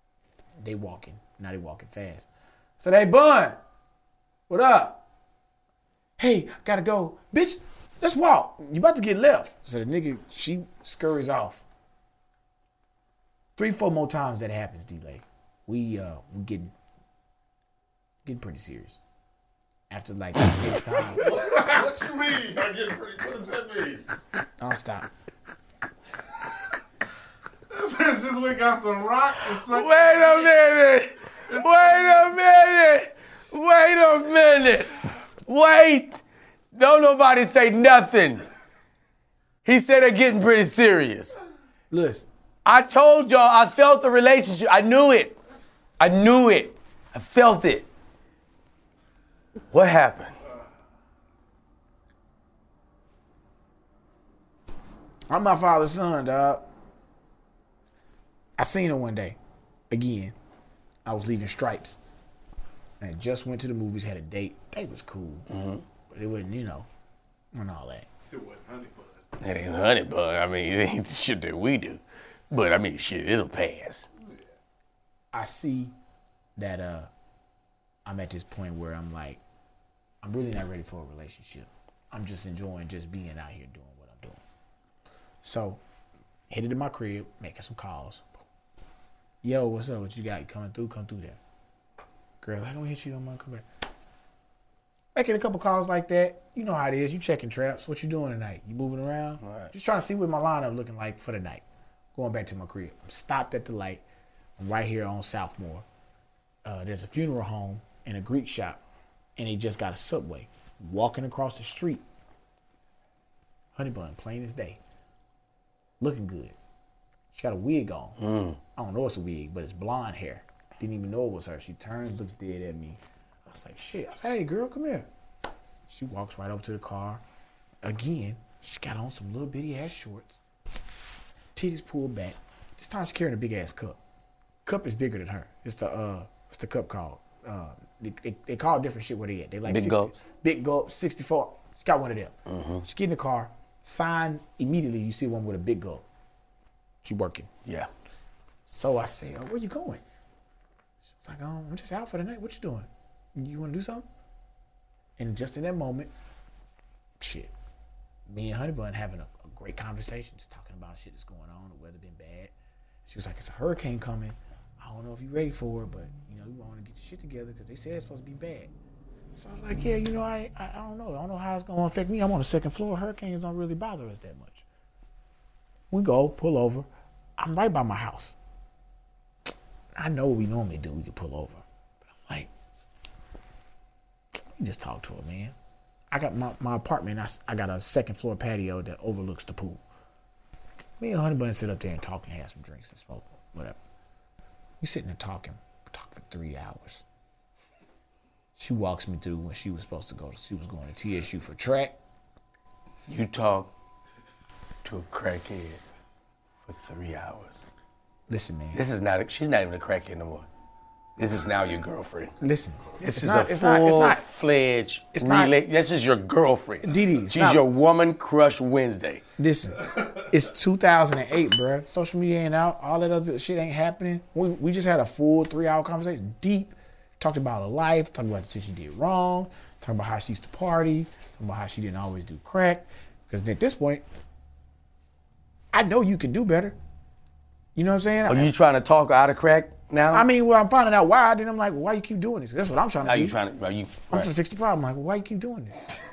They walking. Now they walking fast. I said, "Hey, Bun, what up? Hey, gotta go, bitch. Let's walk. You about to get left." So the nigga, she scurries off. Three, four more times that happens, D'lai. We uh, we getting getting pretty serious. After like the next time, what you mean? I get pretty. What does that mean? don't stop. Bitch just went got some rock and sucked. Wait a minute. Wait a minute. Wait a minute. Wait. Don't nobody say nothing. He said they're getting pretty serious. Listen. I told y'all I felt the relationship. I knew it. I knew it. I felt it. What happened? I'm my father's son, dog. I seen her one day. Again. I was leaving Stripes. And just went to the movies, had a date. Date was cool. Mm-hmm. But it wasn't, you know, and all that. It wasn't honey bun. It ain't honey bug. I mean, it ain't the shit that we do. But I mean, shit, it'll pass. I see that uh I'm at this point where I'm like, I'm really not ready for a relationship. I'm just enjoying just being out here doing what I'm doing. So, headed to my crib, making some calls. Yo, what's up? What you got? You coming through? Come through there. Girl, can we hit you? I'm gonna come back. Making a couple calls like that. You know how it is. You checking traps. What you doing tonight? You moving around? Right. Just trying to see what my lineup looking like for the night. Going back to my crib. I'm stopped at the light. I'm right here on Southmore. Uh, there's a funeral home and a Greek shop, and they just got a subway. Walking across the street. Honey bun, plain as day. Looking good. She got a wig on. I don't know it's a wig, but it's blonde hair. Didn't even know it was her. She turns, looks dead at me. I was like, shit. I said, hey, girl, come here. She walks right over to the car. Again, she got on some little bitty ass shorts. Titties pulled back. This time she's carrying a big ass cup. Cup is bigger than her. It's the uh, what's the cup called? Uh, they, they, they call different shit where they at. They like Big 60 gulps. Big gulp, 64. She got one of them. She get in the car, sign immediately. You see one with a big gulp. She working. Yeah. So I say, oh, where you going? She's like, oh, I'm just out for the night. What you doing? You want to do something? And just in that moment, shit, me and Honey Bun having a great conversation, just talking about shit that's going on. The weather been bad. She was like, it's a hurricane coming. I don't know if you're ready for it, but you know, you want to get your shit together because they said it's supposed to be bad. So I was like, yeah, you know, I, I I don't know. I don't know how it's gonna affect me. I'm on the second floor. Hurricanes don't really bother us that much. We go, pull over. I'm right by my house. I know what we normally do. We could pull over. But I'm like, let me just talk to her, man. I got my, my apartment. I got a second floor patio that overlooks the pool. Me and Honey Bun sit up there and talk and have some drinks and smoke, whatever. We sitting there talking. Talk for three hours. She walks me through when she was supposed to go. She was going to TSU for track. You talk to a crackhead for three hours. Listen, man. This is not. A, she's not even a crackhead no more. This is now your girlfriend. Listen. This is not, a it's not, it's not, full-fledged it's not- rela- This is your girlfriend. Dee, She's not- your woman crush Wednesday. Listen, it's 2008, bruh. Social media ain't out. All that other shit ain't happening. We, we just had a full three hour conversation, deep. Talked about her life, talked about the shit she did wrong, talking about how she used to party, talking about how she didn't always do crack. Because at this point, I know you can do better. You know what I'm saying? Are you trying to talk out of crack now? I mean, well, I'm finding out why. Then I'm like, well, why you keep doing this? That's what I'm trying to are do. you trying to? Are you I'm trying to fix the problem. I'm like, well, why you keep doing this?